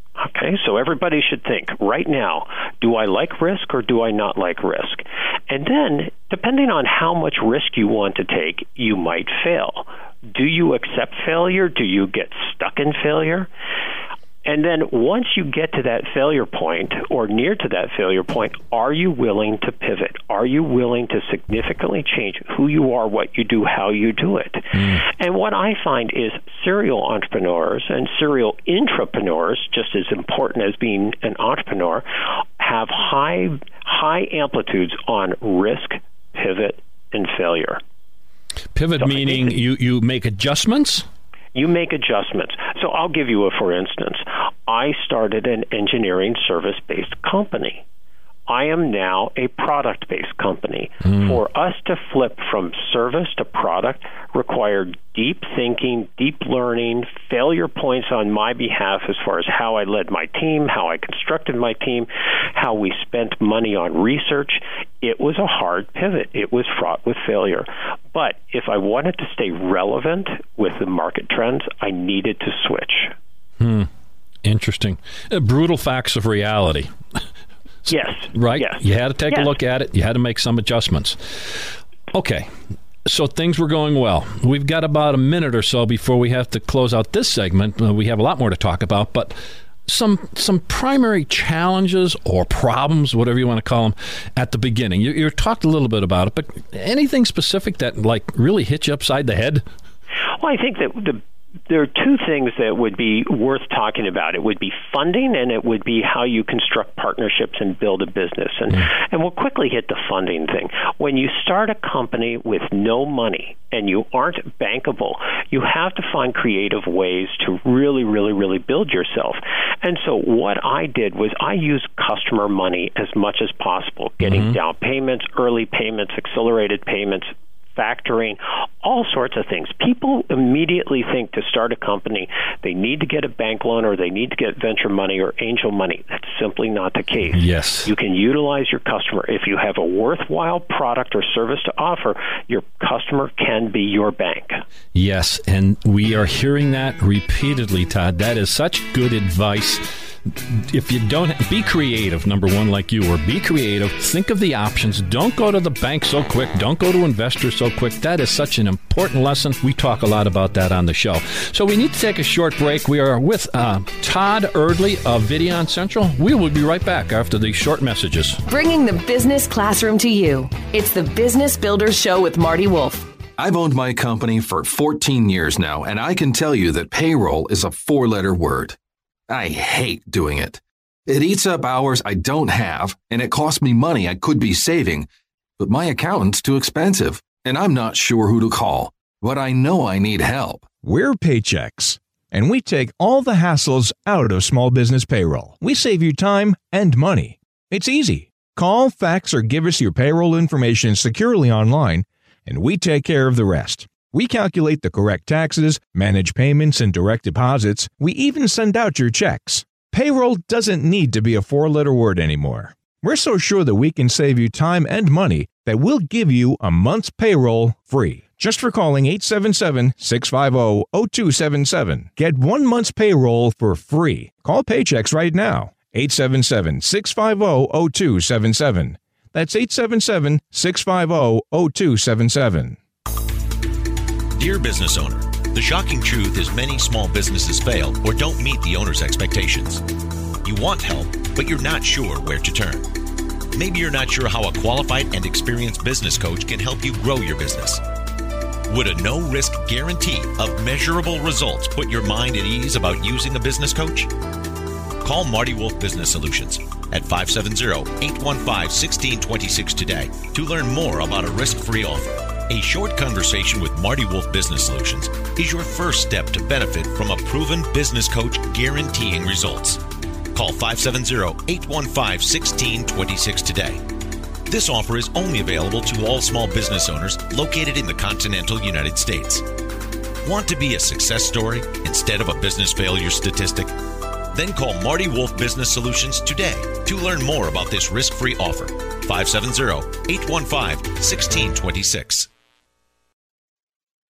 Okay, so everybody should think right now do I like risk or do I not like risk? And then, depending on how much risk you want to take, you might fail. Do you accept failure? Do you get stuck in failure? And then once you get to that failure point or near to that failure point, are you willing to pivot? Are you willing to significantly change who you are, what you do, how you do it? Mm. And what I find is serial entrepreneurs and serial intrapreneurs, just as important as being an entrepreneur, have high high amplitudes on risk, pivot, and failure. Pivot So meaning you, you make adjustments. You make adjustments. So I'll give you a for instance. I started an engineering service based company. I am now a product based company. For us to flip from service to product required deep thinking, deep learning, failure points on my behalf as far as how I led my team, how I constructed my team, how we spent money on research. It was a hard pivot. It was fraught with failure. But if I wanted to stay relevant with the market trends, I needed to switch. Hmm. Interesting. Uh, brutal facts of reality. Yes. right? Yes. You had to take Yes. a look at it. You had to make some adjustments. Okay. So things were going well. We've got about a minute or so before we have to close out this segment. Uh, we have a lot more to talk about, but some some primary challenges or problems, whatever you want to call them, at the beginning. You, you talked a little bit about it, but anything specific that like really hit you upside the head? Well, I think that the there are two things that would be worth talking about. It would be funding, and it would be how you construct partnerships and build a business. And mm. and we'll quickly hit the funding thing. When you start a company with no money and you aren't bankable, you have to find creative ways to really, really, really build yourself. And so what I did was I used customer money as much as possible, getting mm-hmm. down payments, early payments, accelerated payments, factoring, all sorts of things. People immediately think to start a company, they need to get a bank loan or they need to get venture money or angel money. That's simply not the case. Yes. You can utilize your customer. If you have a worthwhile product or service to offer, your customer can be your bank. Yes, and we are hearing that repeatedly, Todd. That is such good advice. If you don't be creative, number one, like you or be creative. Think of the options. Don't go to the bank so quick. Don't go to investors so quick. That is such an important lesson. We talk a lot about that on the show. So we need to take a short break. We are with uh, Todd Erdley of Videon Central. We will be right back after these short messages. Bringing the business classroom to you. It's the Business Builders Show with Marty Wolf. I've owned my company for 14 years now, and I can tell you that payroll is a four letter word. I hate doing it. It eats up hours I don't have, and it costs me money I could be saving. But my accountant's too expensive, and I'm not sure who to call. But I know I need help. We're Paychex, and we take all the hassles out of small business payroll. We save you time and money. It's easy. Call, fax, or give us your payroll information securely online, and we take care of the rest. We calculate the correct taxes, manage payments and direct deposits. We even send out your checks. Payroll doesn't need to be a four letter word anymore. We're so sure that we can save you time and money that we'll give you a month's payroll free. Just for calling 877 650 0277. Get one month's payroll for free. Call Paychex right now. 877 650 0277. That's 877 650 0277. Dear business owner, the shocking truth is many small businesses fail or don't meet the owner's expectations. You want help, but you're not sure where to turn. Maybe you're not sure how a qualified and experienced business coach can help you grow your business. Would a no risk guarantee of measurable results put your mind at ease about using a business coach? Call Marty Wolf Business Solutions at 570-815-1626 today to learn more about a risk-free offer. A short conversation with Marty Wolf Business Solutions is your first step to benefit from a proven business coach guaranteeing results. Call 570-815-1626 today. This offer is only available to all small business owners located in the continental United States. Want to be a success story instead of a business failure statistic? Then call Marty Wolf Business Solutions today to learn more about this risk free offer. 570 815 1626.